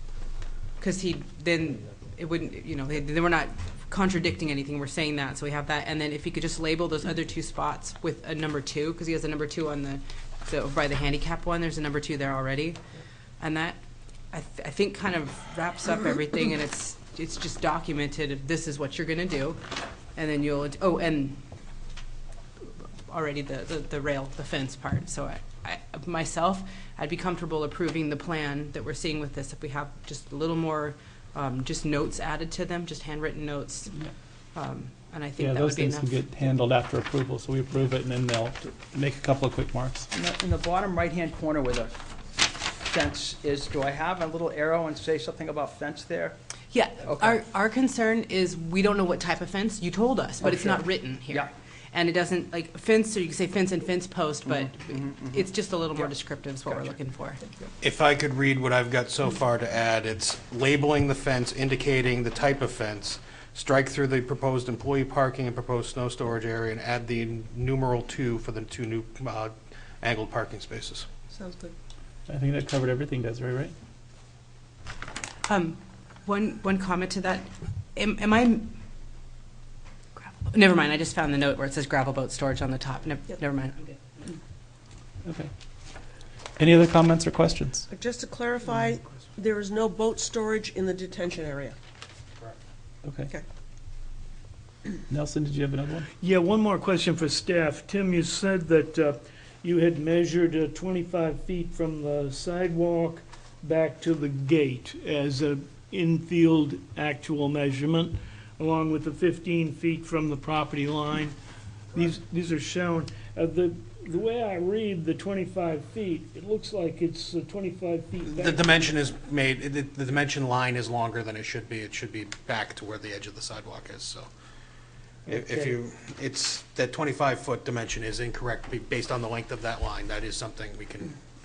because he, then it wouldn't, you know, then we're not contradicting anything, we're saying that, so we have that. And then if he could just label those other two spots with a number two, because he has a number two on the, so by the handicap one, there's a number two there already. And that, I, th- I think kind of wraps up everything and it's, it's just documented, if this is what you're gonna do. And then you'll, oh, and already the, the, the rail, the fence part. So I, I, myself, I'd be comfortable approving the plan that we're seeing with this if we have just a little more, um, just notes added to them, just handwritten notes. Um, and I think that would be enough. handled after approval, so we approve it and then they'll make a couple of quick marks. In the, in the bottom right-hand corner where the fence is, do I have a little arrow and say something about fence there? Yeah, Okay. our, our concern is we don't know what type of fence, you told us, but it's not written here. Oh, Yeah. And it doesn't, like fence, so you can say fence and fence post, but Mm-hmm, it's just a little more descriptive is what we're Gotcha. looking for. If I could read what I've got so far to add, it's labeling the fence, indicating the type of fence, strike through the proposed employee parking and proposed snow storage area, and add the numeral two for the two new uh, angled parking spaces. Sounds good. I think that covered everything, Desiree, right? Um, one, one comment to that, am, am I? gravel- Never mind, I just found the note where it says gravel boat storage on the top, never, Yep. never mind. Okay. Any other comments or questions? But Just to clarify, there is no boat storage in the detention area. Okay. Okay. Nelson, did you have another one? Yeah, one more question for staff. Tim, you said that uh, you had measured uh, 25 feet from the sidewalk back to the gate as an infield actual measurement, along with the 15 feet from the property line. These, these are shown. Uh, The, the way I read the 25 feet, it looks like it's uh, 25 feet The back. dimension is made, the, the dimension line is longer than it should be. It should be back to where the edge of the sidewalk is, so. If, if Okay. you, it's, that twenty-five foot dimension is incorrect be- based on the length of that line. That is something we can,